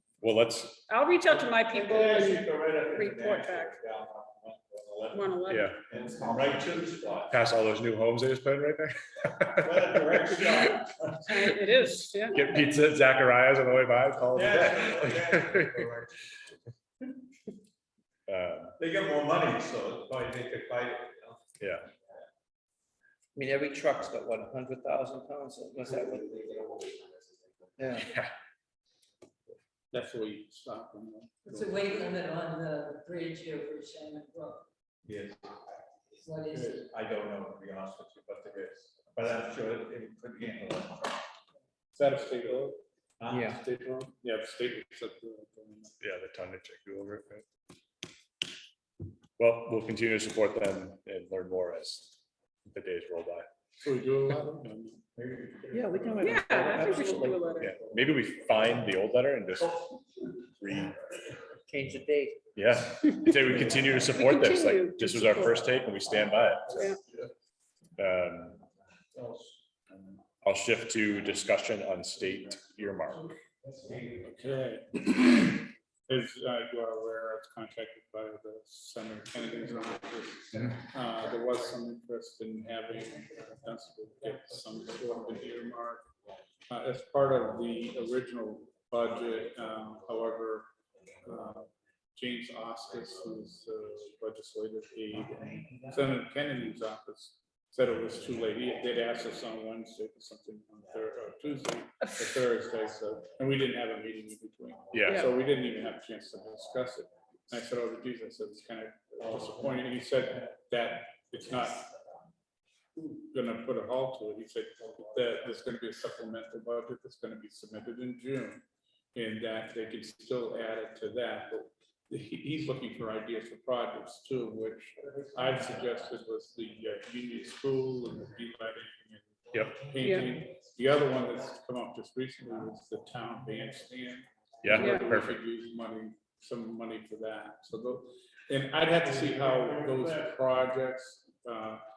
Well, let's, I'll reach out to my people and report Report back. one eleven. yeah, And it's right to the spot. pass all those new homes they just put in right What a there. direct shot. It is, yeah. Get pizza at Zacharias on the way by, call it a Yeah. day. Um, They get more money, so it's probably they could buy it. you know. I mean, every truck's got what, hundred thousand pounds, was that what? Yeah, That's where you stop them. It's a weight limit on the bridge over Shannon Brook, Yes, is what is it? I don't know, to be honest with you, but there is, but I'm sure it it could handle it. Is that a state road? Huh? yeah, State road? Yeah, the state. except, uh, Yeah, the tonnage. I go over it, right? Well, we'll continue to support them and learn more as the days roll by. So we do a lot of them. Maybe we could- yeah, we can. write a- Yeah, I think we should do absolutely. a letter. Yeah, maybe we find the old letter and just read. Change the date. Yeah, say we continue to support this, continue like, to this was our support. first take and we stand by it. Yeah. Um, I'll shift to discussion on state earmark. Okay. As uh, you are aware, I was contacted by the Senator Kennedy's office. Uh, There was some interest in having uh, Dunstable get some sort of an earmark uh, as part of the original budget. um, However, uh, James Oscus, who's uh, legislative aide in Senator Kennedy's office, said it was too late. He did ask us on Wednesday for something on Thursday, or Tuesday, or Thursday, so, and we didn't have a meeting in between. Yeah, So we didn't even have a chance to discuss it. And I said, oh, geez, I said, it's kind of disappointing. And He said that it's not gonna put a halt to it. He said that there's gonna be a supplemental budget that's gonna be submitted in June. And that they can still add it to that, but he, he's looking for ideas for projects too, which I suggested was the uh, Union School and the delighting and painting. The other one that's come up just recently was the town bandstand. yeah, Yeah. We perfect. could Use money, some money for that, so tho- and I'd have to see how those projects, uh,